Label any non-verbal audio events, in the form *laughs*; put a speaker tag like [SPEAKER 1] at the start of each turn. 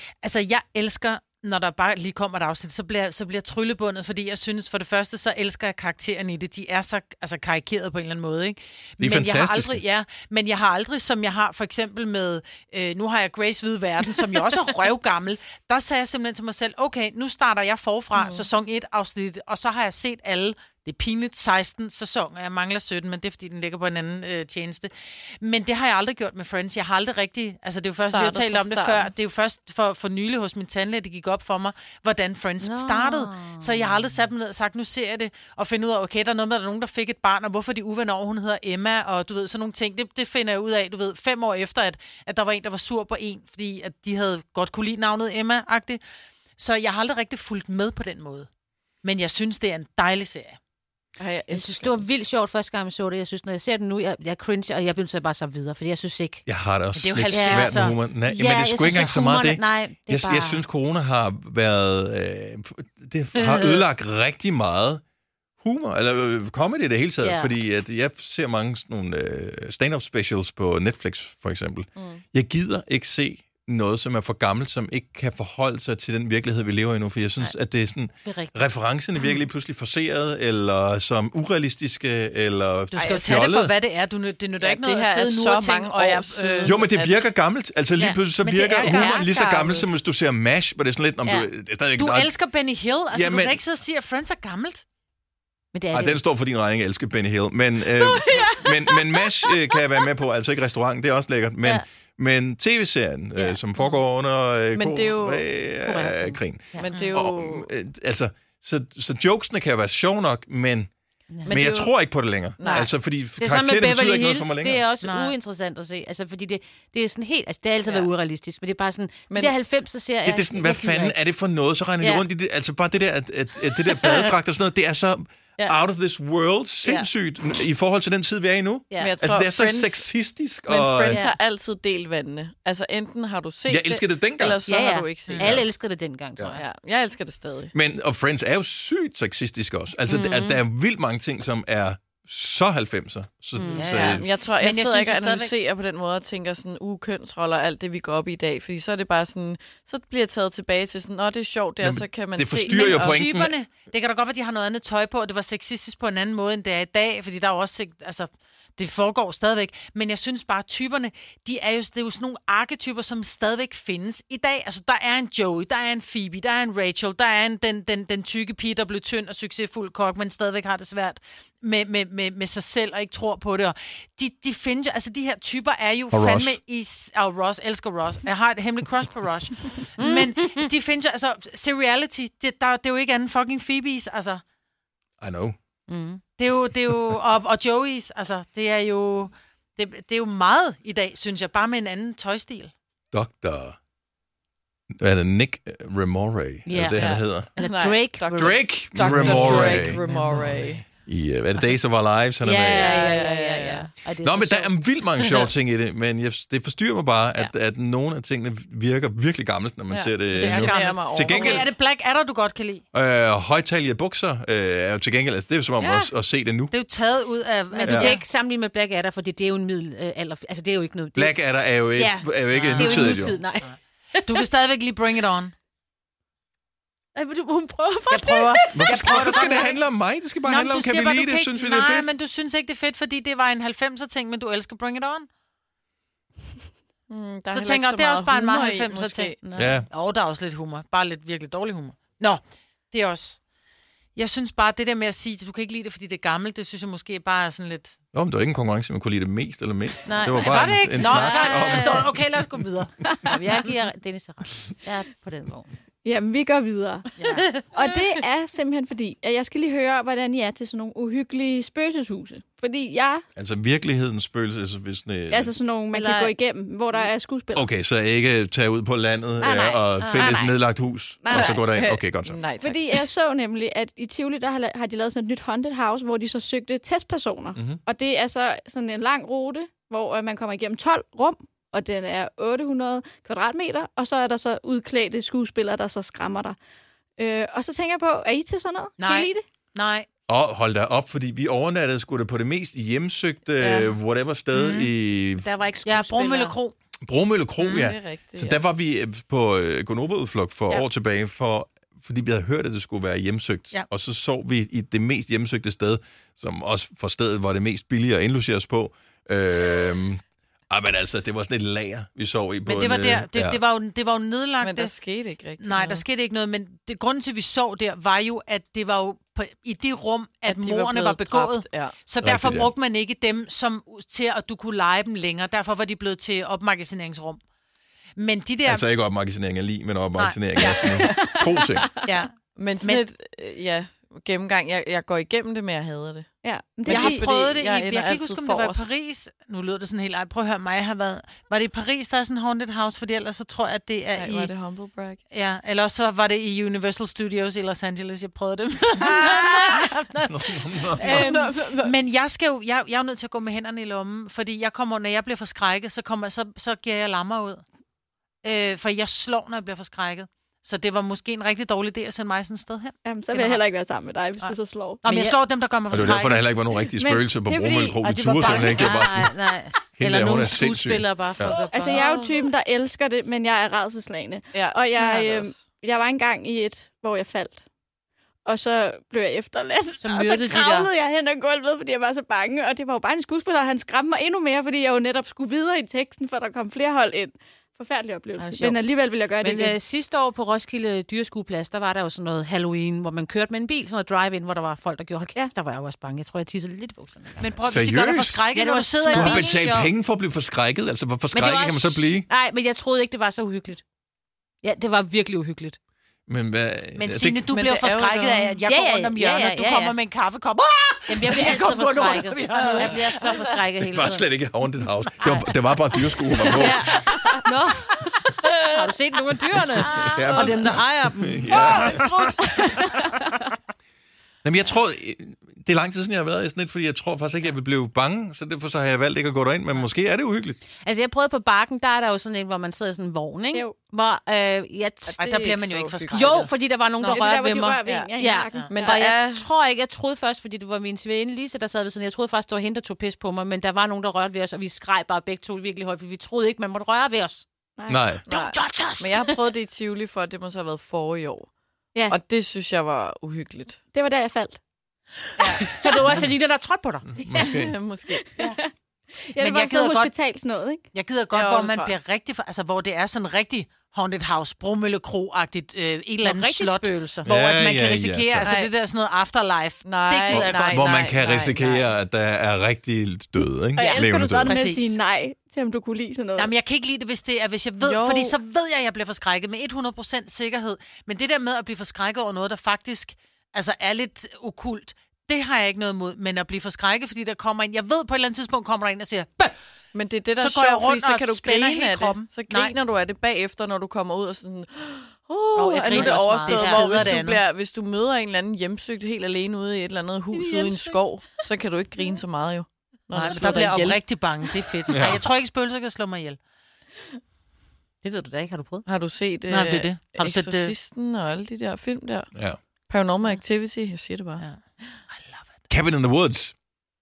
[SPEAKER 1] Altså, jeg elsker, når der bare lige kommer et afsnit, så bliver, så bliver jeg tryllebundet, fordi jeg synes, for det første, så elsker jeg karaktererne i det. De er så altså, karikeret på en eller anden måde, ikke?
[SPEAKER 2] De er
[SPEAKER 1] men jeg har
[SPEAKER 2] fantastiske.
[SPEAKER 1] aldrig, ja, men jeg har aldrig, som jeg har for eksempel med, øh, nu har jeg Grace Hvide Verden, som jo også er røvgammel, der sagde jeg simpelthen til mig selv, okay, nu starter jeg forfra mm. sæson 1 afsnit, og så har jeg set alle, det er pinligt, 16 sæsoner, jeg mangler 17, men det er fordi, den ligger på en anden øh, tjeneste. Men det har jeg aldrig gjort med Friends, jeg har aldrig rigtig, altså det er jo først, vi har
[SPEAKER 3] Starter
[SPEAKER 1] talt
[SPEAKER 3] fra
[SPEAKER 1] om det
[SPEAKER 3] starten.
[SPEAKER 1] før, det er jo først for, for nylig hos min tandlæge, det gik op for mig, hvordan Friends Nå. startede. Så jeg har aldrig sat mig ned og sagt, nu ser jeg det, og finde ud af, okay, der er noget med, at der er nogen, der fik et barn, og hvorfor de er uvenner over, hun hedder Emma, og du ved, sådan nogle ting. Det, det finder jeg ud af, du ved, fem år efter, at, at der var en, der var sur på en, fordi at de havde godt kunne lide navnet Emma-agtigt. Så jeg har aldrig rigtig fulgt med på den måde. Men jeg synes, det er en dejlig serie.
[SPEAKER 3] Ej, jeg
[SPEAKER 4] Jeg synes, det var vildt sjovt første gang, jeg så det. Jeg synes, når jeg ser det nu, jeg, jeg cringe, og jeg bliver nødt til at bare så videre, fordi jeg synes ikke...
[SPEAKER 2] Jeg har det også
[SPEAKER 1] Men det er jo
[SPEAKER 2] lidt
[SPEAKER 1] 70'er.
[SPEAKER 2] svært med humor. Nej, ja, men det er
[SPEAKER 4] jeg
[SPEAKER 2] sgu ikke
[SPEAKER 4] synes,
[SPEAKER 2] engang
[SPEAKER 4] at
[SPEAKER 2] så meget
[SPEAKER 4] humoren-
[SPEAKER 2] det.
[SPEAKER 4] Nej, det er
[SPEAKER 2] Jeg,
[SPEAKER 4] bare...
[SPEAKER 2] jeg synes, corona har været... Øh, det har ødelagt rigtig meget humor, eller øh, comedy i det hele taget,
[SPEAKER 4] Ja.
[SPEAKER 2] fordi at jeg ser mange sådan nogle øh, stand-up specials på Netflix, for eksempel. Mm. Jeg gider ikke se noget, som er for gammelt, som ikke kan forholde sig til den virkelighed, vi lever i nu, for jeg synes, Nej. at det er sådan...
[SPEAKER 4] Det er rigtigt.
[SPEAKER 2] Referencerne virker lige pludselig forceret, eller som urealistiske, eller
[SPEAKER 1] Du skal jo tage det for,
[SPEAKER 2] fjollede.
[SPEAKER 1] hvad det er. Du, nø- det nytter
[SPEAKER 3] Ja,
[SPEAKER 1] ikke noget
[SPEAKER 3] det
[SPEAKER 1] at
[SPEAKER 3] her er
[SPEAKER 1] sidde nu
[SPEAKER 3] så
[SPEAKER 1] og tænke,
[SPEAKER 3] mange
[SPEAKER 1] "Åh,
[SPEAKER 3] år
[SPEAKER 1] øh,
[SPEAKER 3] siden."
[SPEAKER 2] Jo, men det
[SPEAKER 3] at-
[SPEAKER 2] virker gammelt. Altså lige
[SPEAKER 1] Ja,
[SPEAKER 2] pludselig, så
[SPEAKER 1] men det
[SPEAKER 2] virker
[SPEAKER 1] er
[SPEAKER 2] humoren
[SPEAKER 1] gammelt.
[SPEAKER 2] lige så gammel, som
[SPEAKER 3] Gammelt.
[SPEAKER 2] hvis du ser MASH, hvor det er sådan lidt... Nå, ja.
[SPEAKER 4] Ja.
[SPEAKER 2] du, det er stadigvæk,
[SPEAKER 1] Du
[SPEAKER 2] der er-
[SPEAKER 1] elsker Benny Hill. Altså,
[SPEAKER 2] Ja,
[SPEAKER 1] du
[SPEAKER 2] men-
[SPEAKER 1] kan ikke sidde og sige, at Friends er gammelt.
[SPEAKER 4] Men det er
[SPEAKER 2] Ej,
[SPEAKER 4] det.
[SPEAKER 2] den står for din regning, jeg elsker Benny Hill. Men, øh, men, men MASH øh, kan jeg være med på, altså ikke restauranten, det er også lækkert. Men, ja.
[SPEAKER 4] Ja.
[SPEAKER 2] men tv-serien, øh, som foregår under øh,
[SPEAKER 3] Men det er jo-
[SPEAKER 2] øh, krigen.
[SPEAKER 3] Men det er jo...
[SPEAKER 2] Og, øh, altså, så, så jokesene kan jo være sjov nok, men, men, men
[SPEAKER 3] det er
[SPEAKER 2] jeg
[SPEAKER 3] jo-
[SPEAKER 2] tror ikke på det længere.
[SPEAKER 3] Nej.
[SPEAKER 2] Altså, fordi
[SPEAKER 4] Det er samme med
[SPEAKER 2] karakteren betyder
[SPEAKER 4] Beverly
[SPEAKER 2] ikke noget for mig
[SPEAKER 4] Hills.
[SPEAKER 2] længere.
[SPEAKER 4] Det er også
[SPEAKER 1] Nej.
[SPEAKER 4] Nej. uinteressant at se. Altså, fordi det, det er sådan helt... Altså, det har altid
[SPEAKER 3] Ja.
[SPEAKER 4] været urealistisk, men det er bare sådan...
[SPEAKER 3] Men-
[SPEAKER 4] Men, de der 90'er serier...
[SPEAKER 2] Ja, det er sådan, hvad
[SPEAKER 4] jeg gider
[SPEAKER 2] fanden
[SPEAKER 4] ikke.
[SPEAKER 2] er det for noget? Så regner de
[SPEAKER 4] Ja.
[SPEAKER 2] rundt i det. Altså bare det der, at, at, at det der badedragt og sådan noget, det er så
[SPEAKER 4] Ja.
[SPEAKER 2] out of this world sindssygt ja. i forhold til den tid, vi er i nu. Ja.
[SPEAKER 4] Ja.
[SPEAKER 3] Men jeg
[SPEAKER 2] Altså
[SPEAKER 3] tror,
[SPEAKER 2] det er så
[SPEAKER 3] Friends-
[SPEAKER 2] sexistisk.
[SPEAKER 3] Men
[SPEAKER 2] og, øh,
[SPEAKER 3] Friends
[SPEAKER 4] Ja.
[SPEAKER 3] har altid delt vandene. Altså, enten har du set
[SPEAKER 2] Jeg elskede det dengang.
[SPEAKER 3] eller så
[SPEAKER 4] Ja, ja.
[SPEAKER 3] har du ikke set det.
[SPEAKER 4] Alle elskede det dengang, tror jeg.
[SPEAKER 3] Ja, jeg elsker det stadig.
[SPEAKER 2] Men, og Friends er jo sygt sexistisk også. Altså mm-hmm. der, der er vildt mange ting, som er så 90'er. Så, mm. så,
[SPEAKER 3] Ja, jeg tror, jeg,
[SPEAKER 1] Men jeg
[SPEAKER 3] jeg sidder
[SPEAKER 1] synes
[SPEAKER 3] ikke
[SPEAKER 1] jo
[SPEAKER 3] og
[SPEAKER 1] stadigvæk-
[SPEAKER 3] analyserer på den måde og tænker sådan, uh, kønsroller og alt det, vi går op i i dag. Fordi så er det bare sådan, så bliver jeg taget tilbage til sådan, åh, det er sjovt der,
[SPEAKER 2] Jamen,
[SPEAKER 3] så kan man
[SPEAKER 2] det
[SPEAKER 3] se.
[SPEAKER 2] forstyrrer jo
[SPEAKER 3] og-
[SPEAKER 2] pointen.
[SPEAKER 1] typerne, det kan da godt være, at de har noget andet tøj på, og det var sexistisk på en anden måde, end det er i dag, fordi der er jo også, altså, Det foregår stadigvæk, men jeg synes bare, at typerne, de er jo, det er jo sådan nogle arketyper, som stadigvæk findes i dag. Altså, der er en Joey, der er en Phoebe, der er en Rachel, der er en, den, den, den tykke pige, der blev tynd og succesfuld kok, men stadigvæk har det svært med, med, med, med sig selv og ikke tror på det. Og de, de findes jo, altså de her typer er jo
[SPEAKER 2] Og Ross.
[SPEAKER 1] fandme i... Og Ross, elsker Ross. Jeg har et hemmeligt crush på
[SPEAKER 4] *laughs*
[SPEAKER 1] Ross. men de findes jo, altså, seriality, det, der, det er jo ikke andet fucking Phoebe's, altså.
[SPEAKER 2] I know.
[SPEAKER 1] Det er jo, det er jo og, og Joey's, altså, det er jo, det, det er jo meget i dag, synes jeg, bare med en anden tøjstil.
[SPEAKER 2] Dr. Hvad er det? Nick Remore. Ja,
[SPEAKER 4] Ja.
[SPEAKER 2] det, han hedder.
[SPEAKER 4] Eller
[SPEAKER 3] Nej,
[SPEAKER 4] Drake.
[SPEAKER 3] Dr.
[SPEAKER 2] Drake
[SPEAKER 3] Dr. Drake
[SPEAKER 2] Remore.
[SPEAKER 3] Remore.
[SPEAKER 2] I, øh, hvad er det? Days of Our Lives, han er med i?
[SPEAKER 3] ja, ja, ja, ja.
[SPEAKER 4] Ej, det er
[SPEAKER 2] Nå,
[SPEAKER 4] så
[SPEAKER 2] men der
[SPEAKER 4] sjovt.
[SPEAKER 2] er vildt mange sjove ting i det, men jeg, det forstyrrer mig bare, at, ja. at, nogle af tingene virker virkelig gammelt, når man ja. ser det, det
[SPEAKER 3] Det
[SPEAKER 2] nu.
[SPEAKER 1] gammelt.
[SPEAKER 3] generer mig over.
[SPEAKER 2] Til gengæld-
[SPEAKER 1] Okay, er det Black Adder, du godt kan lide?
[SPEAKER 2] Øh, højtalige bukser øh, er jo til gengæld, altså, det er jo som om ja. at, at se det nu.
[SPEAKER 1] Det er jo taget ud af... af
[SPEAKER 4] Men du
[SPEAKER 2] Ja.
[SPEAKER 4] ja. kan ikke sammenligne med Black Adder, fordi det er jo en middelalder. Altså, det er jo ikke noget... Det,
[SPEAKER 2] Black Adder er jo ikke,
[SPEAKER 4] Ja.
[SPEAKER 2] er jo ikke
[SPEAKER 4] det er jo ikke
[SPEAKER 2] nutidigt,
[SPEAKER 4] nutid,
[SPEAKER 2] jo.
[SPEAKER 4] nej.
[SPEAKER 1] Du kan stadigvæk lige bring it on.
[SPEAKER 4] Ej, men du, hun prøver
[SPEAKER 1] Jeg prøver.
[SPEAKER 3] Mm,
[SPEAKER 2] Hvorfor, hvorfor skal det handle om mig? Det skal bare Nå, handle om,
[SPEAKER 1] du
[SPEAKER 2] kan
[SPEAKER 1] siger
[SPEAKER 2] vi
[SPEAKER 1] bare, du
[SPEAKER 2] lide det?
[SPEAKER 1] ikke-
[SPEAKER 2] Synes vi, det
[SPEAKER 1] nej,
[SPEAKER 2] er fedt?
[SPEAKER 1] men du synes ikke, det er fedt, fordi det var en 90'er ting, men du elsker bring it on.
[SPEAKER 3] Mm, der
[SPEAKER 1] Så
[SPEAKER 3] heller
[SPEAKER 1] tænker
[SPEAKER 3] ikke
[SPEAKER 1] jeg, det er også bare en meget
[SPEAKER 3] humor i,
[SPEAKER 1] 90'er
[SPEAKER 3] måske.
[SPEAKER 1] ting.
[SPEAKER 2] Ja,
[SPEAKER 1] Åh, oh, der er også lidt humor. Bare lidt virkelig dårlig humor. Nå, det er også... Jeg synes bare, det der med at sige, at du kan ikke lide det, fordi det er gammelt, det synes jeg måske bare er sådan lidt...
[SPEAKER 2] Nå, men det var ikke en konkurrence, man kunne lide det mest eller mindst.
[SPEAKER 1] Nej,
[SPEAKER 2] det var bare
[SPEAKER 1] det
[SPEAKER 2] en, en
[SPEAKER 1] Nå,
[SPEAKER 2] snak.
[SPEAKER 1] så er det
[SPEAKER 2] om-
[SPEAKER 1] forstået. Okay, lad os gå videre.
[SPEAKER 4] Jeg
[SPEAKER 2] *laughs*
[SPEAKER 4] giver Dennis ret. Jeg er på den vogn.
[SPEAKER 5] Jamen, vi går videre. Ja. *laughs* Og det er simpelthen fordi, at jeg skal lige høre, hvordan I er til sådan nogle uhyggelige spøgelseshuse. Fordi jeg,
[SPEAKER 2] Altså virkelighedens spøgelse, altså hvis den, øh,
[SPEAKER 5] altså sådan nogle, man
[SPEAKER 4] Eller-
[SPEAKER 5] kan gå igennem, hvor der er skuespillere.
[SPEAKER 2] Okay, så ikke tage ud på landet
[SPEAKER 5] Nej, nej.
[SPEAKER 2] øh, og
[SPEAKER 5] Nej,
[SPEAKER 2] finde
[SPEAKER 5] nej.
[SPEAKER 2] et nedlagt hus,
[SPEAKER 5] Nej,
[SPEAKER 2] og så
[SPEAKER 5] nej.
[SPEAKER 2] gå derind. Okay, godt så.
[SPEAKER 3] Nej, tak.
[SPEAKER 5] Fordi jeg så nemlig, at i Tivoli, der har la- har de lavet sådan et nyt haunted house, hvor de så søgte testpersoner. Mm-hmm. Og det er så sådan en lang rute, hvor øh, man kommer igennem 12 rum, og den er 800 kvadratmeter, og så er der så udklædte skuespillere, der så skræmmer dig. Øh, og så tænker jeg på, er I til sådan noget? Kan
[SPEAKER 1] Nej.
[SPEAKER 5] I lide det?
[SPEAKER 1] Nej,
[SPEAKER 2] Og hold da op, fordi vi overnattede sgu da på det mest hjemsøgte ja. whatever sted mm. i
[SPEAKER 4] Der var ikke
[SPEAKER 1] jeg er
[SPEAKER 4] skuespillere.
[SPEAKER 1] Bromølle Kro.
[SPEAKER 2] Bromølle Kro, mm,
[SPEAKER 3] det er
[SPEAKER 2] ja.
[SPEAKER 3] rigtigt,
[SPEAKER 2] Så
[SPEAKER 3] ja.
[SPEAKER 2] der var vi øh, på øh, Gonova-udflugt for ja.
[SPEAKER 1] Ja.
[SPEAKER 2] år tilbage, for, fordi vi havde hørt, at det skulle være hjemsøgt.
[SPEAKER 1] Ja.
[SPEAKER 2] Og så så vi i det mest hjemsøgte sted, som også for stedet var det mest billige at indlogere os på. Øhm, ah, men altså, det var sådan et lager, vi sov i. på
[SPEAKER 1] Men det var
[SPEAKER 2] en, øh,
[SPEAKER 1] der. Det,
[SPEAKER 2] ja.
[SPEAKER 1] det var jo, det var jo nedlagt.
[SPEAKER 3] Men der skete ikke rigtigt
[SPEAKER 1] Nej, der
[SPEAKER 3] noget.
[SPEAKER 1] skete ikke noget, men det, grunden til, at vi så der, var jo, at det var jo på, i det rum, at, at
[SPEAKER 3] At de var
[SPEAKER 1] morerne var,
[SPEAKER 3] blevet
[SPEAKER 1] begået.
[SPEAKER 3] dræbt, ja.
[SPEAKER 1] Så derfor
[SPEAKER 2] Rigtigt, ja.
[SPEAKER 1] brugte man ikke dem som, til, at du kunne lege dem længere. Derfor var de blevet til opmagasineringsrum. Men de der...
[SPEAKER 2] Altså ikke opmagasinering af lige, men opmagasinering af sådan nogle kroting.
[SPEAKER 1] ja.
[SPEAKER 3] Men sådan et, øh, ja, gennemgang. Jeg, jeg går igennem det, men jeg hader det.
[SPEAKER 5] Ja. Men det
[SPEAKER 1] Jeg
[SPEAKER 5] er
[SPEAKER 1] har
[SPEAKER 5] fordi-
[SPEAKER 1] prøvet det i,
[SPEAKER 3] jeg
[SPEAKER 1] jeg, jeg
[SPEAKER 3] ender
[SPEAKER 1] kan ikke
[SPEAKER 3] altid
[SPEAKER 1] huske, om det var i
[SPEAKER 3] forrest.
[SPEAKER 1] Paris. Nu lyder det sådan helt, ej, prøv at høre mig, jeg har været. Var det i Paris, der er sådan en haunted house? Fordi ellers så tror jeg, at det er
[SPEAKER 3] Ej,
[SPEAKER 1] i...
[SPEAKER 3] var det humble brag.
[SPEAKER 1] Ja, eller også så var det i Universal Studios i Los Angeles, jeg prøvede det. *laughs*
[SPEAKER 2] *laughs*
[SPEAKER 1] øhm, men jeg, skal jo, jeg, jeg er jo nødt til at gå med hænderne i lommen, fordi jeg kommer, når jeg bliver forskrækket, så, kommer, så, så giver jeg lammer ud. Øh, for jeg slår, når jeg bliver forskrækket. Så det var måske en rigtig dårlig idé at sende mig sådan et sted hen.
[SPEAKER 5] Jamen, så vil jeg heller ikke være sammen med dig, hvis du så slår.
[SPEAKER 1] Nå, men
[SPEAKER 4] Men
[SPEAKER 1] jeg
[SPEAKER 4] jeg-
[SPEAKER 1] slår dem, der gør mig
[SPEAKER 2] Og det var derfor,
[SPEAKER 1] forskrækket.
[SPEAKER 2] der heller ikke var nogen rigtige
[SPEAKER 5] Men
[SPEAKER 2] spøgelser på
[SPEAKER 5] det er fordi-
[SPEAKER 2] Bromølle Kro.
[SPEAKER 4] Ej,
[SPEAKER 2] Vi
[SPEAKER 4] de var
[SPEAKER 2] turde simpelthen ikke.
[SPEAKER 4] bare-
[SPEAKER 2] Det var bare sådan,
[SPEAKER 4] Nej, nej.
[SPEAKER 2] der,
[SPEAKER 4] Eller
[SPEAKER 2] hun
[SPEAKER 4] nogle
[SPEAKER 2] er sindssyg.
[SPEAKER 4] skuespillere bare for ja.
[SPEAKER 5] Altså, jeg er jo typen, der elsker det, men jeg er rædselslagende.
[SPEAKER 3] Ja,
[SPEAKER 5] Og
[SPEAKER 3] sådan har
[SPEAKER 5] jeg,
[SPEAKER 3] det
[SPEAKER 1] øhm,
[SPEAKER 5] øh,
[SPEAKER 3] også.
[SPEAKER 5] jeg var engang i et, hvor jeg faldt. Og så blev jeg efterladt.
[SPEAKER 4] Så
[SPEAKER 5] og
[SPEAKER 4] myrdede de
[SPEAKER 5] så
[SPEAKER 4] dig.
[SPEAKER 5] kravlede jeg hen ad gulvet, fordi jeg var så bange. Og det var jo bare en skuespiller, og han skræmte mig endnu mere, fordi jeg jo netop skulle videre i teksten, for der kom flere hold ind. Forfærdelig
[SPEAKER 4] Ej,
[SPEAKER 5] oplevelse.
[SPEAKER 4] sjovt.
[SPEAKER 5] Men alligevel vil jeg gøre det
[SPEAKER 4] Men
[SPEAKER 5] igen.
[SPEAKER 4] øh, sidste år på Roskilde Dyreskueplads, der var der jo sådan noget Halloween, hvor man kørte med en bil, sådan noget drive-in, hvor der var folk, der gjorde, hold kæft, der var jeg jo også bange. Jeg tror, jeg tissede lidt i bukserne.
[SPEAKER 1] Men prøv, hvis I gør dig
[SPEAKER 2] Seriøst?
[SPEAKER 1] forskrækket,
[SPEAKER 4] Ja, det
[SPEAKER 1] når
[SPEAKER 4] var
[SPEAKER 1] du sidder i
[SPEAKER 2] Du
[SPEAKER 4] smart.
[SPEAKER 1] bilen.
[SPEAKER 2] har
[SPEAKER 4] Ej,
[SPEAKER 2] betalt
[SPEAKER 4] sjovt.
[SPEAKER 2] penge for at blive forskrækket. Altså, hvor forskrækket
[SPEAKER 4] var
[SPEAKER 2] kan man så blive?
[SPEAKER 4] Nej, men jeg troede ikke, det var så uhyggeligt. Ja, det var virkelig uhyggeligt.
[SPEAKER 2] Men, hvad,
[SPEAKER 1] Men
[SPEAKER 2] ja,
[SPEAKER 1] Signe, du
[SPEAKER 3] Men
[SPEAKER 1] bliver
[SPEAKER 3] det er jo
[SPEAKER 1] forskrækket
[SPEAKER 3] noget.
[SPEAKER 1] af, at jeg
[SPEAKER 4] Ja,
[SPEAKER 1] går
[SPEAKER 4] ja,
[SPEAKER 1] rundt om
[SPEAKER 4] ja, ja,
[SPEAKER 1] hjørnet, og du
[SPEAKER 4] ja, ja.
[SPEAKER 1] kommer med en kaffekop. Ah!
[SPEAKER 4] Jamen, jeg bliver
[SPEAKER 1] Jeg
[SPEAKER 4] altid
[SPEAKER 1] kom på noget,
[SPEAKER 4] forskrækket.
[SPEAKER 1] der bliver noget.
[SPEAKER 4] Jeg bliver så forskrækket hele
[SPEAKER 2] det var
[SPEAKER 4] tiden.
[SPEAKER 2] slet ikke Haunted House. Det var, det var bare dyresko, man var på.
[SPEAKER 4] Ja. Nå. *laughs* Har du set nogle af
[SPEAKER 2] *laughs*
[SPEAKER 4] dyrene?
[SPEAKER 2] Ja,
[SPEAKER 4] Og dem, der ejer
[SPEAKER 2] *laughs*
[SPEAKER 4] dem.
[SPEAKER 2] ja. Jamen, jeg tror, det er lang tid siden, jeg har været i sådan et, fordi jeg tror faktisk ikke, jeg vil blive bange, så derfor så har jeg valgt ikke at gå derind, men måske er det uhyggeligt.
[SPEAKER 4] Altså, jeg prøvede på bakken, der er der jo sådan en, hvor man sidder i sådan en vogn, ikke?
[SPEAKER 5] Jo.
[SPEAKER 4] Hvor, øh, jeg t-
[SPEAKER 1] Ej, der bliver man jo ikke forskrækket.
[SPEAKER 4] jo, fordi der var nogen,
[SPEAKER 5] Ja,
[SPEAKER 4] der
[SPEAKER 5] det er der,
[SPEAKER 4] rørte
[SPEAKER 5] hvor
[SPEAKER 4] ved
[SPEAKER 5] de
[SPEAKER 4] mig.
[SPEAKER 5] rører ved en, ja, i
[SPEAKER 4] Ja.
[SPEAKER 5] nakken.
[SPEAKER 3] Men
[SPEAKER 4] Men
[SPEAKER 3] der
[SPEAKER 4] der, jeg
[SPEAKER 3] er...
[SPEAKER 4] tror ikke, jeg troede først, fordi det var min sveninde Lise, der sad ved siden. Jeg troede faktisk, det var hende, der tog pis på mig, men der var nogen, der rørte ved os, og vi skreg bare begge to virkelig højt, for vi troede ikke, man måtte røre ved os.
[SPEAKER 2] Nej.
[SPEAKER 3] Nej.
[SPEAKER 4] Touch us!
[SPEAKER 3] Men jeg har prøvet det i Tivoli for, at det må så have været forrige år.
[SPEAKER 5] Ja.
[SPEAKER 3] Og det synes jeg var uhyggeligt.
[SPEAKER 5] Det var der, jeg faldt.
[SPEAKER 4] Så det var Selina, der trådte på dig.
[SPEAKER 3] *laughs*
[SPEAKER 2] Måske.
[SPEAKER 3] Ja, måske.
[SPEAKER 5] Ja, det
[SPEAKER 1] Men
[SPEAKER 5] var
[SPEAKER 1] jeg
[SPEAKER 5] sådan noget
[SPEAKER 1] gider godt-
[SPEAKER 5] hospital, sådan noget, ikke?
[SPEAKER 1] Jeg gider godt,
[SPEAKER 3] Jo,
[SPEAKER 1] hvor
[SPEAKER 3] det
[SPEAKER 1] man
[SPEAKER 3] tror jeg.
[SPEAKER 1] bliver rigtig... for- Altså, hvor det er sådan rigtig haunted house, Bromølle Kro-agtigt, øh, et eller andet
[SPEAKER 4] Rigtig
[SPEAKER 1] slot,
[SPEAKER 4] spøgelser.
[SPEAKER 1] hvor at
[SPEAKER 2] Ja,
[SPEAKER 1] man
[SPEAKER 2] ja,
[SPEAKER 1] kan
[SPEAKER 2] ja,
[SPEAKER 1] risikere...
[SPEAKER 2] tak.
[SPEAKER 1] altså,
[SPEAKER 3] Nej.
[SPEAKER 1] det der sådan noget afterlife.
[SPEAKER 3] Nej,
[SPEAKER 1] det gider jeg
[SPEAKER 3] nej,
[SPEAKER 1] godt.
[SPEAKER 2] Hvor
[SPEAKER 3] nej,
[SPEAKER 2] man kan
[SPEAKER 3] nej,
[SPEAKER 2] risikere, at der er rigtig døde, ikke?
[SPEAKER 5] Og jeg elsker, du
[SPEAKER 2] Levende døde.
[SPEAKER 5] starter med at
[SPEAKER 1] Præcis.
[SPEAKER 5] sige nej, til om du kunne lide sådan noget.
[SPEAKER 1] Jamen, jeg kan ikke lide det, hvis det er, hvis jeg ved,
[SPEAKER 3] Jo.
[SPEAKER 1] jo. fordi så ved jeg, at jeg bliver forskrækket med 100% sikkerhed. Men det der med at blive forskrækket over noget, der faktisk altså er lidt okult, det har jeg ikke noget imod. Men at blive forskrækket, fordi der kommer en, jeg ved på et eller andet tidspunkt, kommer der en og siger, "Bøh!"
[SPEAKER 3] Men det er det,
[SPEAKER 1] Så
[SPEAKER 3] der er
[SPEAKER 1] går jeg
[SPEAKER 3] sjovt, fordi
[SPEAKER 1] rundt
[SPEAKER 3] så
[SPEAKER 1] og
[SPEAKER 3] kan du
[SPEAKER 1] spænder
[SPEAKER 3] grine
[SPEAKER 1] hele
[SPEAKER 3] af
[SPEAKER 1] kroppen.
[SPEAKER 3] det. Så griner du af det bagefter, når du kommer ud og sådan...
[SPEAKER 4] Nå,
[SPEAKER 3] Oh,
[SPEAKER 4] jeg
[SPEAKER 3] er nu
[SPEAKER 4] griner
[SPEAKER 3] det
[SPEAKER 4] også meget.
[SPEAKER 3] overstået,
[SPEAKER 1] Det er
[SPEAKER 3] hvor
[SPEAKER 1] federe det
[SPEAKER 3] hvis du,
[SPEAKER 1] andet.
[SPEAKER 3] bliver, hvis du møder en eller anden hjemsøgt helt alene ude i et eller andet hus ude i en skov, så kan du ikke grine så meget jo. Når
[SPEAKER 1] Nej,
[SPEAKER 3] du
[SPEAKER 1] men der
[SPEAKER 3] slår dig
[SPEAKER 1] bliver jeg
[SPEAKER 3] ihjel.
[SPEAKER 1] rigtig bange. Det er fedt. Nej, jeg tror ikke, spøgelser kan slå mig ihjel.
[SPEAKER 4] Det ved du da ikke, har du prøvet?
[SPEAKER 3] Har du set øh,
[SPEAKER 1] Nej, det er det. Har du set det?
[SPEAKER 3] Exorcisten og alle de der film der?
[SPEAKER 2] Ja.
[SPEAKER 3] Paranormal Activity, jeg siger det bare.
[SPEAKER 1] Ja.
[SPEAKER 2] Cabin in the Woods.